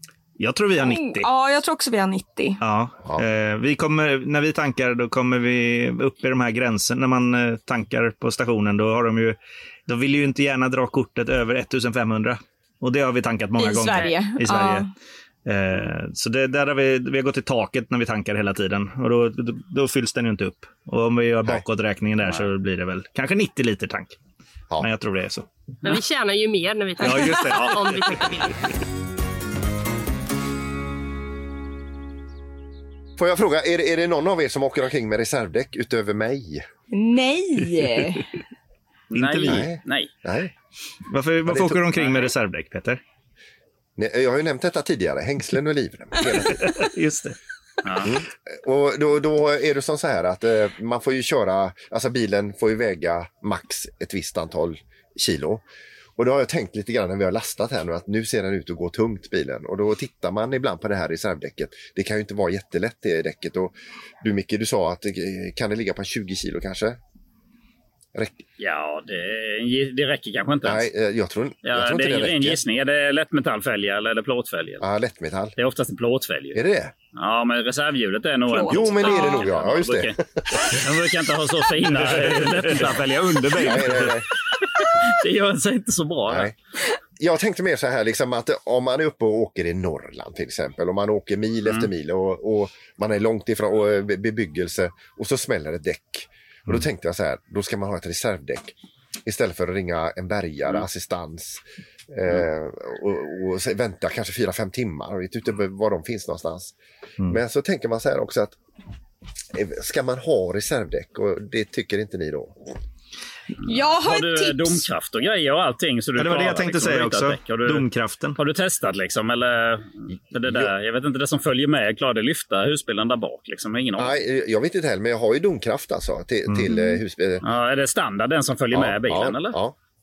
Jag tror vi har 90. Ja, jag tror också vi har 90. Ja, Ja. Eh, vi kommer, när vi tankar då kommer vi upp i de här gränserna. När man eh, tankar på stationen då har de ju, de vill ju inte gärna dra kortet över 1500. Och det har vi tankat många I gånger. Sverige. I Sverige. Eh, så det, där har vi, vi har gått i taket när vi tankar hela tiden. Och då, då, då fylls den ju inte upp. Och om vi gör Nej. bakåträkningen där så blir det väl kanske 90 liter tank. Ja. Men jag tror det är så. Men vi tjänar ju mer när vi Ja, tankar. just det. Ja. Om vi tankar billigt. Får jag fråga, är, det- är det någon av er som åker omkring med reservdäck utöver mig? Nej! Inte vi. Nej. Nej. Nej. Varför, varför åker du omkring med reservdäck, Peter? Nej, Jag har ju nämnt detta tidigare, hängslen och livrem. Just det. Och då, då är det som så här att eh, man får ju köra, alltså bilen får ju väga max ett visst antal kilo. Och då har jag tänkt lite grann när vi har lastat här nu att nu ser den ut att gå tungt bilen. Och då tittar man ibland på det här reservdäcket. Det kan ju inte vara jättelätt det däcket. Och du Micke, du sa att kan det ligga på 20 kilo kanske? Räck... Ja, det, det räcker kanske inte. Nej, eh, jag tror, Ja, jag tror det inte är det en ren räcker. gissning. Är det lättmetallfälgar eller är det plåtfälgar? Ja, lättmetall. Det är oftast en plåtfälg. Är det det? Ja, men reservhjulet är nog en... Jo, men det är det nog ja. ja just det. De brukar, de brukar inte ha så fina eh, lättmetallfälgar under bilen. Nej, nej, nej. Det gör sig inte så bra. Nej. Jag tänkte mer så här, liksom att om man är uppe och åker i Norrland till exempel, och man åker mil Mm. efter mil och, och man är långt ifrån och, eh, be- bebyggelse och så smäller ett däck. Och Mm. då tänkte jag så här, då ska man ha ett reservdäck istället för att ringa en bärgare, Mm. assistans eh, och, och vänta kanske fyra fem timmar. Jag vet inte var de finns någonstans. Mm. Men så tänker man så här också att eh, ska man ha reservdäck? Och det tycker inte ni då? Jag har, Har du tips. domkraft och grejer och allting? Så du Ja, det var det jag tänkte liksom säga också. Har du, Domkraften. har du testat liksom? Eller det där, jag vet inte, det som följer med, klarar det lyfta husbilen där bak? Liksom? Ingen. Nej, jag vet inte heller, men jag har ju domkraft alltså till, till eh, husbil. Ja, är det standard den som följer med bilen? ja, eller? Ja.